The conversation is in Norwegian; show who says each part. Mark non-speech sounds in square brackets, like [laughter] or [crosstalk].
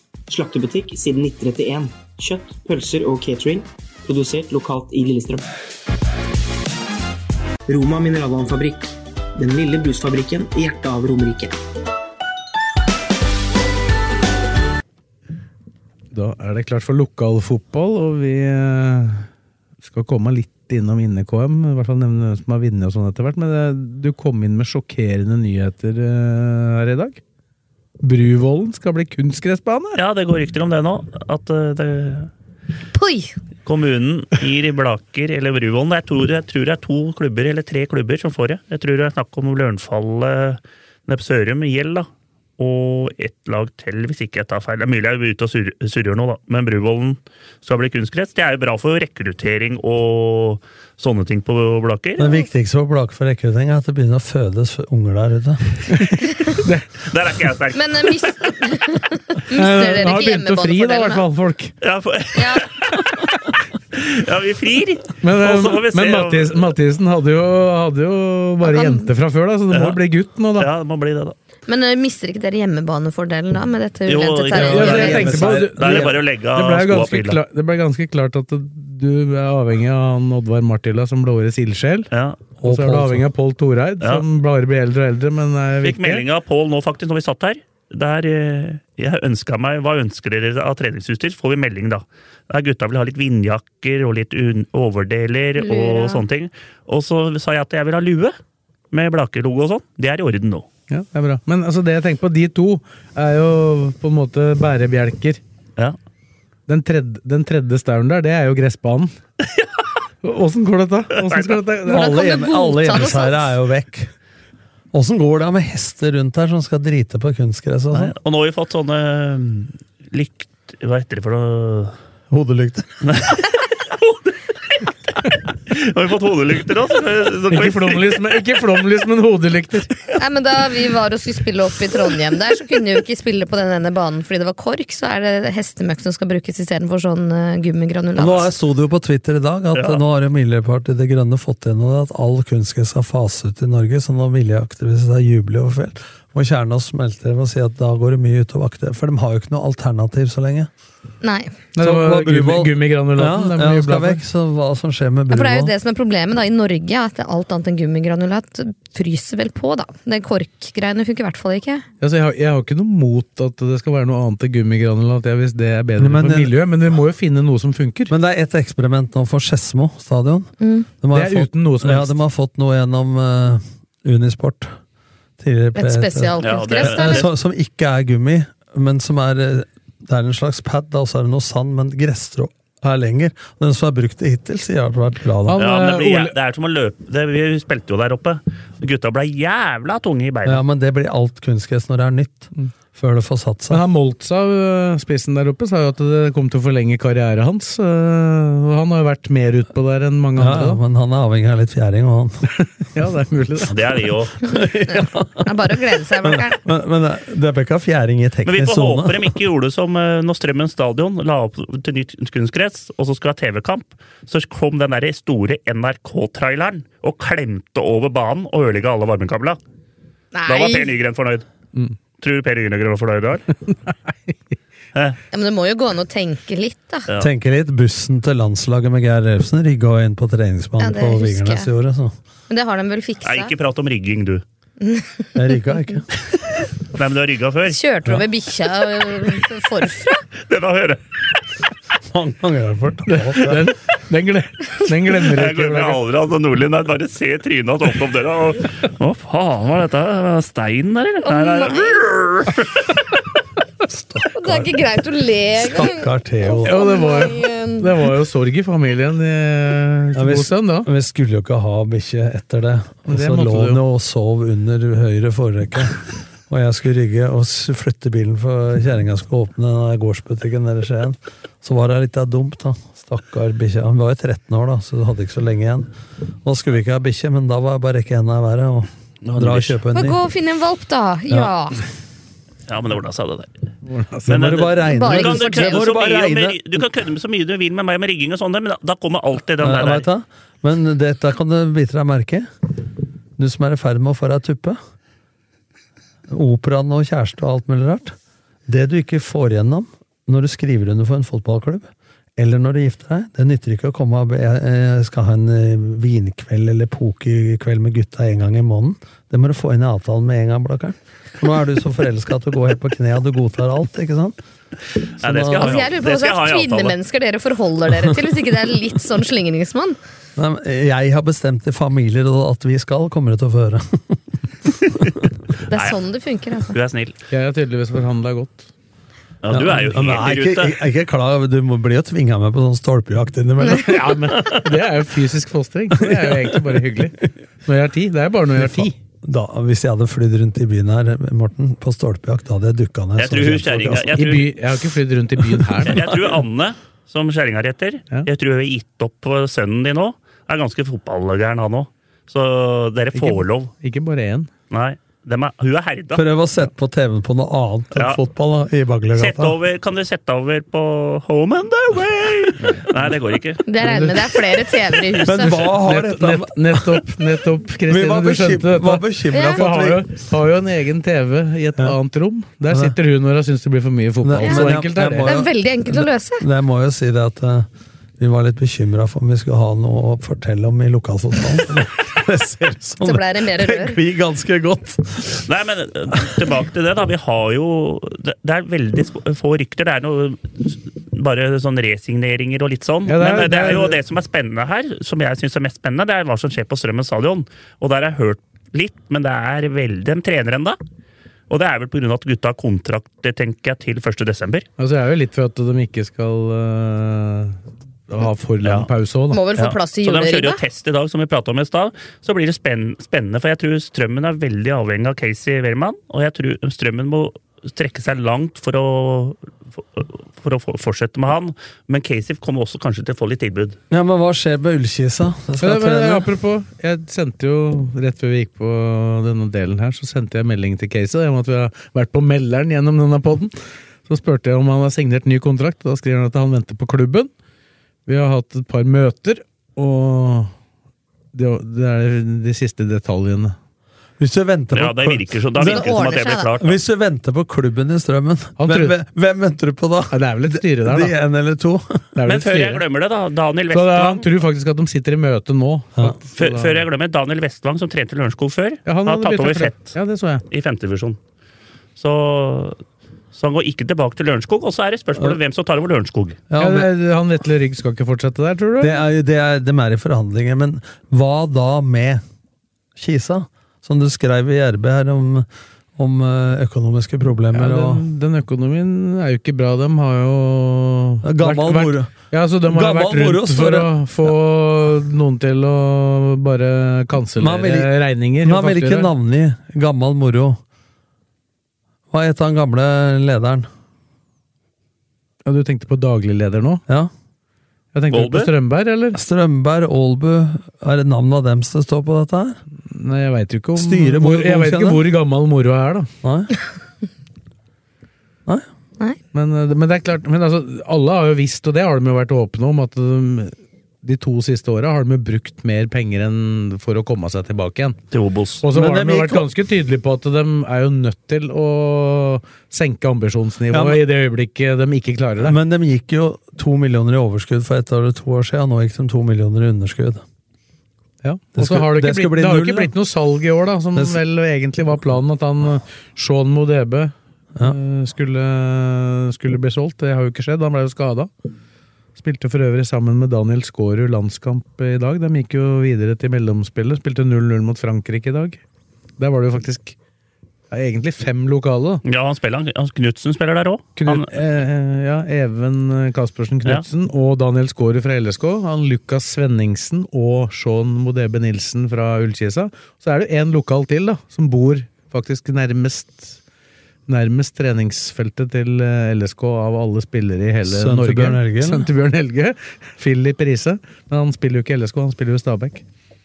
Speaker 1: Slaktebutikk siden 1931. Kjøtt, pølser og catering. Produsert lokalt i Lillestrøm. Roma mineralvannfabrikk. Den lille brusfabrikken i hjertet av Romerike.
Speaker 2: Da er det klart for lokalfotball, og vi eh, skal komme litt innom Inne-KM. I hvert fall nevne hvem som har vunnet og sånn etter hvert. Men det- du kom inn med sjokkerende nyheter eh, her i dag. Bruvollen skal bli kunstgressbane!
Speaker 3: Ja, det går rykter om det nå. At eh, det,
Speaker 4: Poi!
Speaker 3: kommunen gir Blaker eller Bruvollen jeg, tror- jeg tror det er to klubber eller tre klubber som får det. Jeg tror det er snakk om Lørenfallet, nede på Sørum, Gjell, da. Og ett lag til, hvis ikke jeg tar feil. Det er mulig jeg er ute og surrer, surrer nå, da. Men Bruvollen skal bli kunstgress. Det er jo bra for rekruttering og sånne ting på Blaker.
Speaker 5: Det viktigste på Blake for rekruttering er at det begynner å fødes unger der ute.
Speaker 3: Der er ikke jeg sterk.
Speaker 4: Men eh, mis [laughs]
Speaker 2: [laughs]
Speaker 4: mister
Speaker 2: Eh,
Speaker 4: dere
Speaker 2: Har
Speaker 4: ikke
Speaker 2: begynt å fri, da, i hvert
Speaker 4: hjemmebanefordelen? da?
Speaker 2: fall, folk.
Speaker 3: Ja, for,
Speaker 4: Ja,
Speaker 3: ja, vi frir!
Speaker 2: Men, eh,
Speaker 3: Og så får vi se
Speaker 2: men
Speaker 3: om-
Speaker 2: Mathis, Mathisen hadde jo, hadde jo bare
Speaker 4: Han-
Speaker 2: jente fra før, da, så det må
Speaker 3: Ja.
Speaker 2: bli gutt nå, da.
Speaker 3: Ja, det må bli det, da.
Speaker 4: men eh, mister ikke dere hjemmebanefordelen da, med dette
Speaker 3: Jo,
Speaker 4: ulendte
Speaker 3: ikke sant.
Speaker 2: Ja, så jeg
Speaker 4: terrenget?
Speaker 2: tenkte på,
Speaker 3: Da er det bare å legge
Speaker 2: Det
Speaker 3: av
Speaker 2: ble, jo
Speaker 3: skoa på
Speaker 2: ganske
Speaker 3: hylla.
Speaker 2: klar, det ble ganske klart at du er avhengig av han Oddvar Martila som blåårets ildsjel.
Speaker 3: Ja.
Speaker 2: Og så er du
Speaker 5: Pål,
Speaker 2: avhengig av Pål Toreid,
Speaker 3: Ja.
Speaker 2: som bare blir eldre og eldre, men er
Speaker 3: Fikk
Speaker 2: viktig.
Speaker 3: melding av Pål nå, faktisk, når vi satt her. Der eh, jeg ønsket meg Hva ønsker dere av treningsutstyr? Så får vi melding, da. Der gutta vil ha litt vindjakker og litt un overdeler og
Speaker 4: Lue, ja.
Speaker 3: sånne ting. Og så sa jeg at jeg vil ha lue med Blaker-logo og sånn. Det er i orden nå.
Speaker 2: Ja, det er bra. Men altså, det jeg tenker på, de to er jo på en måte bærebjelker.
Speaker 3: Ja.
Speaker 2: Den tredje, den tredje stauen der, det er jo
Speaker 4: [laughs]
Speaker 2: gressbanen. Åssen går dette? Hvordan skal dette?
Speaker 4: Hvordan
Speaker 5: Alle,
Speaker 4: kan du
Speaker 5: hjemme,
Speaker 4: godta
Speaker 5: alle
Speaker 4: noe
Speaker 5: hjemmeseiere
Speaker 4: sånt?
Speaker 5: er jo vekk. Åssen går det med hester rundt her som skal drite på kunstgress og sånn?
Speaker 3: Og nå har vi fått sånne mm, lykt... Hva heter det for noe?
Speaker 5: Hodelykter.
Speaker 3: Nå har vi fått hodelykter òg!
Speaker 2: [laughs] Ikke flomlys, men, ikke flomlys, men hodelykter.
Speaker 4: Nei, men Da vi var og skulle spille opp i Trondheim, der, så kunne vi jo ikke spille på den ene banen fordi det var kork. Så er det hestemøkk som skal brukes istedenfor sånn eh, gummigranulat.
Speaker 2: altså.
Speaker 5: Nå er- sto det jo på Twitter i dag at
Speaker 3: Ja.
Speaker 5: nå har jo Miljøpartiet De Grønne fått gjennom det at all kunstgress skal fase ut i Norge, så nå miljøaktivister jubler over felt. Og kjerna smelter ved å si at da går det mye utover aktivitet. For de har jo ikke noe alternativ så lenge.
Speaker 4: Nei.
Speaker 2: Nei, det var
Speaker 5: hva
Speaker 2: gummi-
Speaker 5: Bruvoll-
Speaker 2: gummigranulaten de
Speaker 5: Ja,
Speaker 2: jublet
Speaker 5: ja, skal
Speaker 2: for.
Speaker 5: vekk, så hva som skjer med
Speaker 4: Ja, for det er jo
Speaker 5: Bruvoll
Speaker 4: det som er problemet da, i Norge, at det er alt annet enn gummigranulat fryser vel på, da. Det korkgreiene funker i hvert fall ikke.
Speaker 2: Altså, jeg, har, jeg har ikke noe mot at det skal være noe annet enn gummigranulat jeg, hvis det er bedre
Speaker 5: Men
Speaker 2: for
Speaker 5: det-
Speaker 2: miljøet, men vi må jo finne noe som funker.
Speaker 5: Men det er et eksperiment nå for Skedsmo stadion.
Speaker 4: Mm.
Speaker 5: De har
Speaker 2: Det er
Speaker 5: jo fått-
Speaker 2: uten noe som
Speaker 5: Ja,
Speaker 2: helst.
Speaker 5: de har fått noe gjennom eh, Unisport. Tidligere
Speaker 4: Et
Speaker 5: PT.
Speaker 4: spesialkunstgress,
Speaker 5: Eh,
Speaker 4: da, eller?
Speaker 5: som, som ikke er gummi, men som er eh, Det er en slags pad, da, og så er det noe sand, men gresstrå er lenger. Den som har brukt det hittil, sier det har vært bra.
Speaker 3: Ja,
Speaker 5: Da.
Speaker 3: men det, blir, det er som å løpe det, Vi spilte jo der oppe. Gutta ble jævla tunge i beina.
Speaker 5: Ja, men det blir alt kunstgress når det er nytt. Før det får satt
Speaker 2: Men
Speaker 5: seg.
Speaker 2: han Moltza, øh, spissen der oppe, sa jo at det kom til å forlenge karrieren hans. øh, Og han har jo vært mer utpå der enn mange
Speaker 5: Ja, ja,
Speaker 2: andre.
Speaker 5: men han er avhengig av litt fjæring. Og han.
Speaker 2: da. Ja, det er mulig, det.
Speaker 3: Det er vi jo.
Speaker 4: Det er bare å glede
Speaker 2: [laughs]
Speaker 4: seg, Blakkern.
Speaker 5: Men, men det- det er ikke fjæring
Speaker 3: Men
Speaker 5: i
Speaker 3: vi
Speaker 5: teknisk
Speaker 3: får håpe
Speaker 5: sone.
Speaker 3: de ikke gjorde som eh, når Strømmen stadion la opp til nytt kunstgress, og så skulle ha TV-kamp. Så kom den der store NRK-traileren og klemte over banen og ødelegga alle varmekabla. Da var Per
Speaker 4: Nei!
Speaker 3: Nygren fornøyd. Tror du Per Nygren var fornøyd i dag?
Speaker 4: Ja, men det må jo gå an å tenke litt, da.
Speaker 3: Ja.
Speaker 5: Tenker litt bussen til landslaget med Geir Elfsen rigga inn på
Speaker 4: Ja,
Speaker 5: treningsbanen
Speaker 4: det
Speaker 5: på
Speaker 4: husker
Speaker 5: Vigernes i
Speaker 4: jeg.
Speaker 5: året. Så.
Speaker 4: Men det har de vel
Speaker 3: Nei,
Speaker 4: fiksa?
Speaker 3: ikke prat om rigging, du.
Speaker 5: Jeg rigga ikke.
Speaker 4: [laughs]
Speaker 3: Nei, men du har rigga før.
Speaker 4: Kjørte du over bikkja øh, forfra?
Speaker 3: Det da hører jeg.
Speaker 5: Mange ganger har jeg fortalt det.
Speaker 2: Den, den, gle, den glemmer du
Speaker 3: Jeg
Speaker 2: ikke.
Speaker 3: glemmer aldri at altså, Nordlien der bare ser trynet hans åpne opp døra og Hva faen var dette? Var det Steinen der, eller? Nei, nei, nei.
Speaker 4: Det er ikke greit å le
Speaker 5: [laughs]
Speaker 4: engang. øh.
Speaker 5: Stakkar Theo.
Speaker 2: Ja, det var,
Speaker 4: Nei,
Speaker 2: det var jo sorg i familien i
Speaker 5: Ja,
Speaker 2: ja,
Speaker 5: vi-
Speaker 2: god stund, da.
Speaker 5: Men Vi skulle jo ikke ha bikkje etter det. Og
Speaker 2: Det
Speaker 5: så
Speaker 2: måtte
Speaker 5: lå
Speaker 2: du jo.
Speaker 5: han jo og sov under høyre
Speaker 2: [laughs]
Speaker 5: forrekke. Og jeg skulle rygge og s- flytte bilen, for kjerringa skulle åpne den der gårdsbutikken nede i Skien. Så var det litt der dumt, da. Stakkar bikkja. Han var jo 13 år, da, så du hadde ikke så lenge igjen. Da skulle vi ikke ha bikkje, men da var jeg bare å rekke henda i været og dra og kjøpe en
Speaker 4: Men gå
Speaker 5: ny.
Speaker 4: og finn en valp, da. Ja.
Speaker 3: Ja, men ordna seg, det der.
Speaker 5: Så må
Speaker 3: Men
Speaker 5: du
Speaker 3: det-
Speaker 5: bare regne.
Speaker 4: Bare
Speaker 3: Du kan,
Speaker 4: ikke
Speaker 3: du,
Speaker 5: Det
Speaker 4: fortelle
Speaker 3: kan,
Speaker 5: må
Speaker 3: så
Speaker 5: du bare
Speaker 3: mye om-
Speaker 5: regne.
Speaker 3: du kan kødde med så mye du vil med meg med rigging og sånn, der, men da- da kommer alltid den
Speaker 5: Ja,
Speaker 3: der.
Speaker 5: Eh, vet du hva? Men dette kan du bite deg merke i. Du som er i ferd med å få deg tuppe. Operaen og kjæreste og alt mulig rart. Det du ikke får igjennom når du skriver under for en fotballklubb, eller når du gifter deg, det nytter ikke å komme og be jeg jeg skal ha en eh, vinkveld eller pokerkveld med gutta en gang i måneden. Det må du få inn i avtalen med en gang, Blakkaren. For nå er du så forelska at du går helt på kne, og du godtar alt, ikke sant?
Speaker 3: Nei, det skal jeg ha i avtale.
Speaker 4: Altså, jeg lurer på
Speaker 3: Det
Speaker 4: hva
Speaker 3: skal jeg ha i
Speaker 4: slags
Speaker 3: avtale.
Speaker 4: kvinnemennesker dere forholder dere til, hvis ikke det er litt sånn slingringsmonn.
Speaker 5: Nei, men eh, jeg har bestemt i familier at vi skal, kommer du til å få høre.
Speaker 4: Det er sånn det funker, altså.
Speaker 3: Du er snill.
Speaker 2: Jeg har tydeligvis forhandla godt.
Speaker 3: Ja, du er jo
Speaker 5: Ja, men
Speaker 3: helt i
Speaker 5: jeg er ikke-
Speaker 3: rute.
Speaker 5: Jeg er ikke klar, du må- blir jo tvinga med på sånn stolpejakt innimellom.
Speaker 2: Ja, men Det er jo fysisk fostring. Det er jo egentlig bare hyggelig. Når jeg har tid. Det er bare når jeg har tid.
Speaker 5: Da, hvis jeg hadde flydd rundt i byen her, Morten, på stolpejakt, da hadde jeg altså. dukka ned.
Speaker 3: Jeg
Speaker 5: som
Speaker 3: tror hun
Speaker 5: kjent-
Speaker 3: kjerringa jeg,
Speaker 2: Altså, I by,
Speaker 3: tror-
Speaker 2: jeg har ikke flydd rundt i byen her.
Speaker 3: [laughs] jeg tror Anne, som kjerringa heter,
Speaker 2: Ja.
Speaker 3: jeg tror hun har gitt opp på sønnen din òg. Er ganske fotballgæren, han òg. Så dere får lov.
Speaker 2: Ikke bare én.
Speaker 3: Nei. Dem er, hun er herda.
Speaker 5: Prøv å sette på TV-en på noe annet enn
Speaker 3: Ja.
Speaker 5: fotball da, i
Speaker 3: Sett
Speaker 5: Baglergata.
Speaker 3: over, kan dere sette over på Home and
Speaker 5: [laughs]
Speaker 3: Away? Nei, det går ikke.
Speaker 4: Det regner med det er flere TV-er i
Speaker 5: Men
Speaker 4: huset.
Speaker 5: hva har
Speaker 2: Nett,
Speaker 5: dette med
Speaker 2: nett, nettopp, nettopp,
Speaker 5: Vi
Speaker 2: Kristine.
Speaker 5: var
Speaker 2: Du skjønte
Speaker 5: bekym- var
Speaker 2: dette.
Speaker 5: bekymra
Speaker 4: Ja.
Speaker 2: For
Speaker 5: for
Speaker 2: har jo,
Speaker 5: at vi
Speaker 2: har jo en egen TV i et annet rom. Der sitter hun når hun syns det blir for mye fotball.
Speaker 5: Ja.
Speaker 2: Så
Speaker 5: Men jeg-
Speaker 2: enkelt er
Speaker 5: jeg må
Speaker 2: det.
Speaker 4: Det er veldig enkelt å løse.
Speaker 5: Men Jeg må jo si det at eh, vi var litt bekymra for om vi skulle ha noe å fortelle om i lokalfotballen. [laughs] Det ser ut som
Speaker 4: Så ble det mer rør.
Speaker 5: det glir ganske godt.
Speaker 3: Nei, men eh, tilbake til det, da. Vi har jo Det, det er veldig sp- få rykter. Det er noe bare sånn resigneringer og litt sånn.
Speaker 2: Ja, det er-
Speaker 3: men det, det
Speaker 2: det
Speaker 3: er
Speaker 2: er-
Speaker 3: jo det som er spennende her, som jeg syns er mest spennende, det er hva som skjer på Strømmen stadion. Og der har jeg hørt litt, men det er veldig De trener ennå. Og det er vel pga. at gutta har kontrakt, det tenker jeg, til 1.12.
Speaker 2: Altså, jeg er jo litt for at de ikke skal øh, ha for
Speaker 3: Ja.
Speaker 2: lang pause òg, da.
Speaker 4: Må vel få plass i
Speaker 3: Så de kjører jo
Speaker 4: juleribba.
Speaker 3: test i dag, som vi prata om i stad. Så blir det spenn- spennende, for jeg tror strømmen er veldig avhengig av Casey Wehrmann. Og jeg tror strømmen må strekke seg langt for å, for, for å for- fortsette med han. Men Casey kommer også kanskje til å få litt tilbud.
Speaker 5: Ja, Men hva skjer med ullkisa? Det skal
Speaker 2: Men, men,
Speaker 5: trene.
Speaker 2: apropos, jeg sendte jo rett før vi gikk på denne delen her, så sendte jeg melding til Casey. da, i og med at vi har vært på melderen gjennom denne podden. Så spurte jeg om han har signert ny kontrakt, og da skriver han at han venter på klubben. Vi har hatt et par møter, og det, det er de siste detaljene.
Speaker 5: Hvis du venter på
Speaker 3: Ja, det virker som- da virker det som at det ble klart, da.
Speaker 5: Hvis du venter på klubben i Strømmen, hvem,
Speaker 3: trodde-
Speaker 5: hvem venter du på da?
Speaker 2: det er vel et styre der,
Speaker 5: De
Speaker 2: da.
Speaker 5: en eller to.
Speaker 3: Men før jeg glemmer det, da. Daniel
Speaker 2: Så da, han
Speaker 3: Vestvang.
Speaker 2: tror faktisk at de sitter i møte nå. faktisk.
Speaker 3: Før,
Speaker 2: Så da-
Speaker 3: før jeg glemmer, Daniel Vestvang, som trente Lørenskog før,
Speaker 2: han
Speaker 3: han har
Speaker 2: hadde
Speaker 3: tatt
Speaker 2: byttet
Speaker 3: over
Speaker 2: fra-
Speaker 3: Fett i femtedivisjon. Så, så han går ikke tilbake til Lørenskog, og så er det spørsmålet hvem som tar over Lørenskog.
Speaker 2: Ja, det- han Vetle Rygg skal ikke fortsette der, tror du?
Speaker 5: Det er, jo- det er, de er i forhandlinger, men hva da med Kisa? Som du skrev i RB her om, om eh, økonomiske problemer
Speaker 2: Ja,
Speaker 5: og
Speaker 2: den, den økonomien er jo ikke bra. De har jo
Speaker 5: Gammel
Speaker 2: vært,
Speaker 5: moro.
Speaker 2: vært, ja, så de har
Speaker 5: Gammel
Speaker 2: vært rundt
Speaker 5: moro, så
Speaker 2: for
Speaker 5: det-
Speaker 2: å få noen til å bare kansellere
Speaker 5: Man vil ikke-
Speaker 2: regninger.
Speaker 5: Man
Speaker 2: og
Speaker 5: vil ikke
Speaker 2: fakturaer.
Speaker 5: navngi Gammal Moro. Hva het han gamle lederen?
Speaker 2: Ja, du tenkte på dagligleder nå?
Speaker 5: Ja.
Speaker 2: Jeg tenkte på Strømberg, eller?
Speaker 5: Strømberg, Aalbu. Er det navnet av dems det står på dette her?
Speaker 2: Nei, jeg veit jo ikke om
Speaker 5: Styret må
Speaker 2: hvor, Jeg vet ikke
Speaker 5: godkjenne.
Speaker 2: hvor gammel moroa er, da.
Speaker 5: Nei. Nei.
Speaker 2: Men, eh, men det er klart men altså, Alle har jo visst, og det har de jo vært åpne om, at de, de to siste åra har de jo brukt mer penger enn for å komme seg tilbake igjen.
Speaker 3: Til Obos.
Speaker 2: Og så
Speaker 5: Men
Speaker 2: har de
Speaker 5: dem
Speaker 2: jo
Speaker 5: gikk
Speaker 2: vært ganske tydelige på at de er jo nødt til å senke ambisjonsnivået
Speaker 5: Ja, men-
Speaker 2: i det øyeblikket de ikke klarer det.
Speaker 5: Men de gikk jo to millioner i overskudd for ett år og to år siden, og nå gikk de to millioner i underskudd.
Speaker 2: Ja.
Speaker 5: det
Speaker 2: Og så
Speaker 5: skulle-
Speaker 2: har det,
Speaker 5: det
Speaker 2: ikke
Speaker 5: skulle
Speaker 2: blitt,
Speaker 5: bli
Speaker 2: det har jo
Speaker 5: null,
Speaker 2: ikke
Speaker 5: da.
Speaker 2: blitt noe salg i år, da, som
Speaker 5: Det s-
Speaker 2: vel egentlig var planen at han eh, Sean Modebe
Speaker 5: Ja.
Speaker 2: eh, skulle, skulle bli solgt. Det har jo ikke skjedd, han ble jo skada. Spilte for øvrig sammen med Daniel Skårud landskamp i dag. De gikk jo videre til mellomspillet. Spilte 0-0 mot Frankrike i dag. Der var det jo faktisk ja, egentlig fem lokale. da.
Speaker 3: Ja, han spiller, han Knutsen spiller der òg.
Speaker 2: Knut, eh, ja, Even Caspersen Knutsen og Daniel Skåre fra LSK. Han Lukas Svenningsen og Sean Modebe Nilsen fra Ullkisa. Så er det jo en lokal til, da, som bor faktisk nærmest Nærmest treningsfeltet til eh, LSK av alle spillere i hele
Speaker 5: Sønnen til
Speaker 2: Norge.
Speaker 5: Bjørn Helge, eller?
Speaker 2: Sønnen til Bjørn Helge. [laughs] Philip Riise. Men han spiller jo ikke LSK, han spiller jo Stabæk.